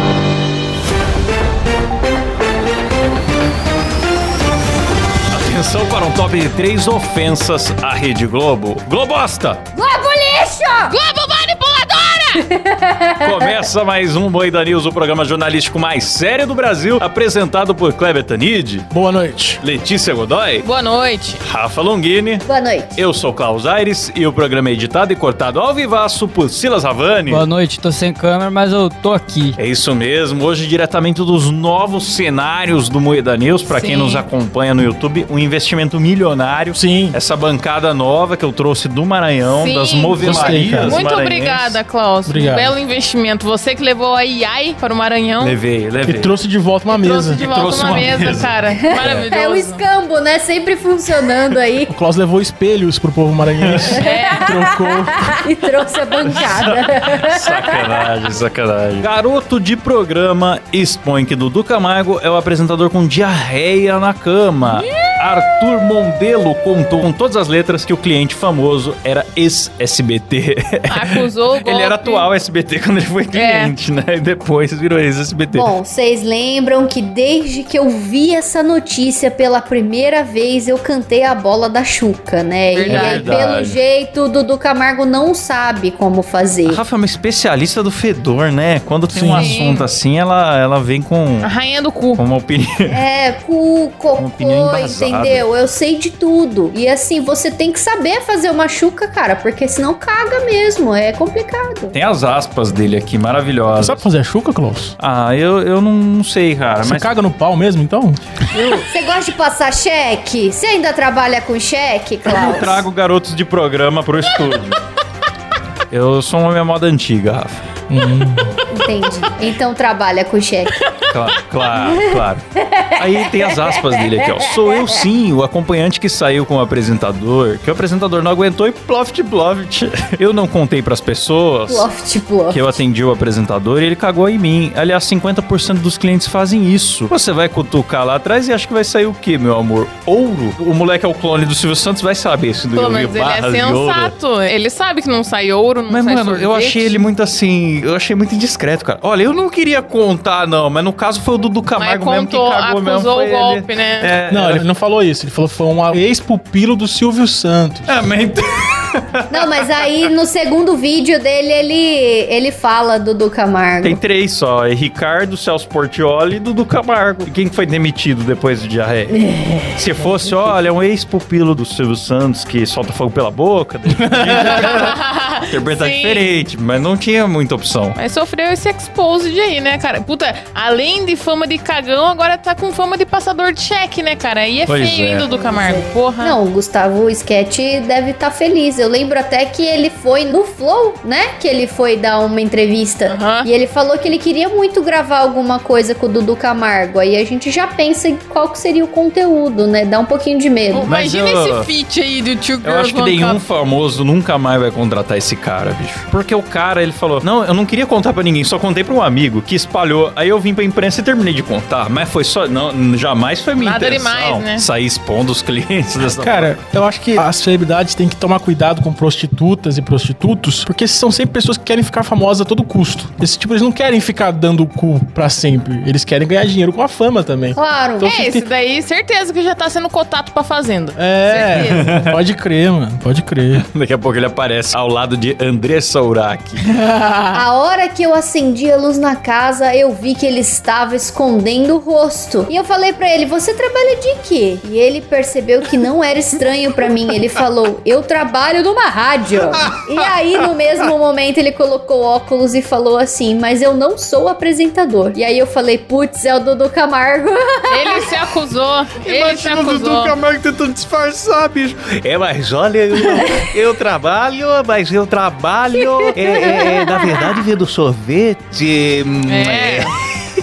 Atenção para um top de três ofensas à Rede Globo. Globosta! Globo lixo! Globo manipuladora! Começa mais um Moída News, o programa jornalístico mais sério do Brasil, apresentado por Kleber Tanid, Boa noite. Letícia Godoy, Boa noite. Rafa Longini. Boa noite. Eu sou Klaus Aires e o programa é editado e cortado ao vivaço por Silas Havani. Boa noite, tô sem câmera, mas eu tô aqui. É isso mesmo, hoje diretamente dos novos cenários do Moeda News, pra quem Sim. nos acompanha no YouTube, um investimento milionário. Sim. Essa bancada nova que eu trouxe do Maranhão, Sim, das gostei, movimarias cara. Muito maranhenses. obrigada, Klaus. Obrigado. Belo investimento. Você que levou a IAI para o Maranhão. Levei, E levei. trouxe de volta uma Trouxe mesa. de volta trouxe uma, uma mesa, mesa. cara. Maravilhoso. É o escambo, né? Sempre funcionando aí. O Klaus levou espelhos pro povo maranhense. Trocou. e trouxe a bancada. Sacanagem, sacanagem. Garoto de programa expõe que Dudu Camargo é o apresentador com diarreia na cama. Arthur Mondelo contou com todas as letras que o cliente famoso era ex-SBT. Acusou o golpe. Ele era atual SBT quando ele foi cliente, né? E depois virou ex-SBT. Bom, vocês lembram que desde que eu vi essa notícia pela primeira vez, eu cantei a bola da Chuca, né? Verdade. E aí, pelo jeito, o Dudu Camargo não sabe como fazer. A Rafa é uma especialista do fedor, né? Quando tem um Sim. assunto assim, ela, ela vem com, A rainha do cu. com uma opinião. É, cu, Uma cocô, opinião embasada. entendeu? Eu sei de tudo. E assim, você tem que saber fazer uma chuca, cara, porque senão caga mesmo. É complicado. Tem as aspas dele aqui, Você maravilhosas. sabe fazer a chuca, Klaus? Ah, eu, eu não, não sei, cara. Você mas caga no pau mesmo, então? Você gosta de passar cheque? Você ainda trabalha com cheque, Klaus? Eu trago garotos de programa pro estúdio. Eu sou um homem à moda antiga, Rafa. Entendi. Então trabalha com cheque. Claro, claro, claro. Aí tem as aspas dele aqui, ó. Sou eu sim, o acompanhante que saiu com o apresentador, que o apresentador não aguentou e ploft, ploft. Eu não contei pras pessoas. Loft, plof. Que eu atendi o apresentador e ele cagou em mim. Aliás, 50% dos clientes fazem isso. Você vai cutucar lá atrás e acha que vai sair o quê, meu amor? Ouro? O moleque é o clone do Silvio Santos, vai saber isso do Pelo Yuri menos ele é Barras de ouro. sensato. Ele sabe que não sai ouro, não Mas, sai mano, eu sorvete. achei ele muito assim. Eu achei muito indiscreto, cara. Olha, eu não queria contar, não, mas no caso foi o Dudu Mas Camargo mesmo que contou, cagou mesmo. acusou foi o ele. golpe, né? É, Não, era- ele não falou isso. Ele falou que foi um ex-pupilo do Silvio Santos. É, mas então- Não, mas aí no segundo vídeo dele, ele, ele fala do Dudu Camargo. tem três só: é Ricardo, Celso Portioli e Dudu Camargo. E quem que foi demitido depois do diarreia? É. Se fosse, olha, um ex-pupilo do Silvio Santos que solta fogo pela boca, daí podia interpretar Sim. diferente, mas não tinha muita opção. Mas sofreu esse exposed aí, né, cara? Puta, além de fama de cagão, agora tá com fama de passador de cheque, né, cara? E é Pois feio, é. hein, Dudu Camargo? Porra. Não, o Gustavo Sketch deve estar feliz. Eu lembro até que ele foi no Flow, né? Que ele foi dar uma entrevista. Aham. E ele falou que ele queria muito gravar alguma coisa com o Dudu Camargo. Aí a gente já pensa em qual que seria o conteúdo, né? Dá um pouquinho de medo. Mas Imagina eu- esse feat aí do Two Girls Eu acho que One nenhum Cup. famoso nunca mais vai contratar esse cara, bicho. Porque o cara, ele falou: Não, eu não queria contar pra ninguém, só contei pra um amigo que espalhou. Aí eu vim pra imprensa e terminei de contar. Mas foi só. Não, jamais foi minha Nada intenção demais, né? sair expondo os clientes dessa. Cara, eu acho que as celebridades têm que tomar cuidado com prostitutas e prostitutos, porque são sempre pessoas que querem ficar famosas a todo custo. Esse tipo, eles não querem ficar dando o cu pra sempre. Eles querem ganhar dinheiro com a fama também. Claro. Então- É, esse daí, certeza que já tá sendo cotado pra fazenda. É, pode crer, mano, pode crer. Daqui a pouco ele aparece ao lado de Andressa Urach. Ah. A hora que eu acendi a luz na casa, eu vi que ele estava escondendo o rosto. E eu falei pra ele: "Você trabalha de quê?" E ele percebeu que não era estranho pra mim. Ele falou: "Eu trabalho de uma rádio. E aí, no mesmo momento, ele colocou óculos e falou assim: Mas eu não sou apresentador. E aí eu falei: Putz, é o Dudu Camargo. Ele se acusou. ele se Imagina o Dudu acusou. Camargo tentando disfarçar, bicho. É, mas olha, eu, eu trabalho, mas eu trabalho. É, é, é, na verdade, vendo sorvete. hum, É.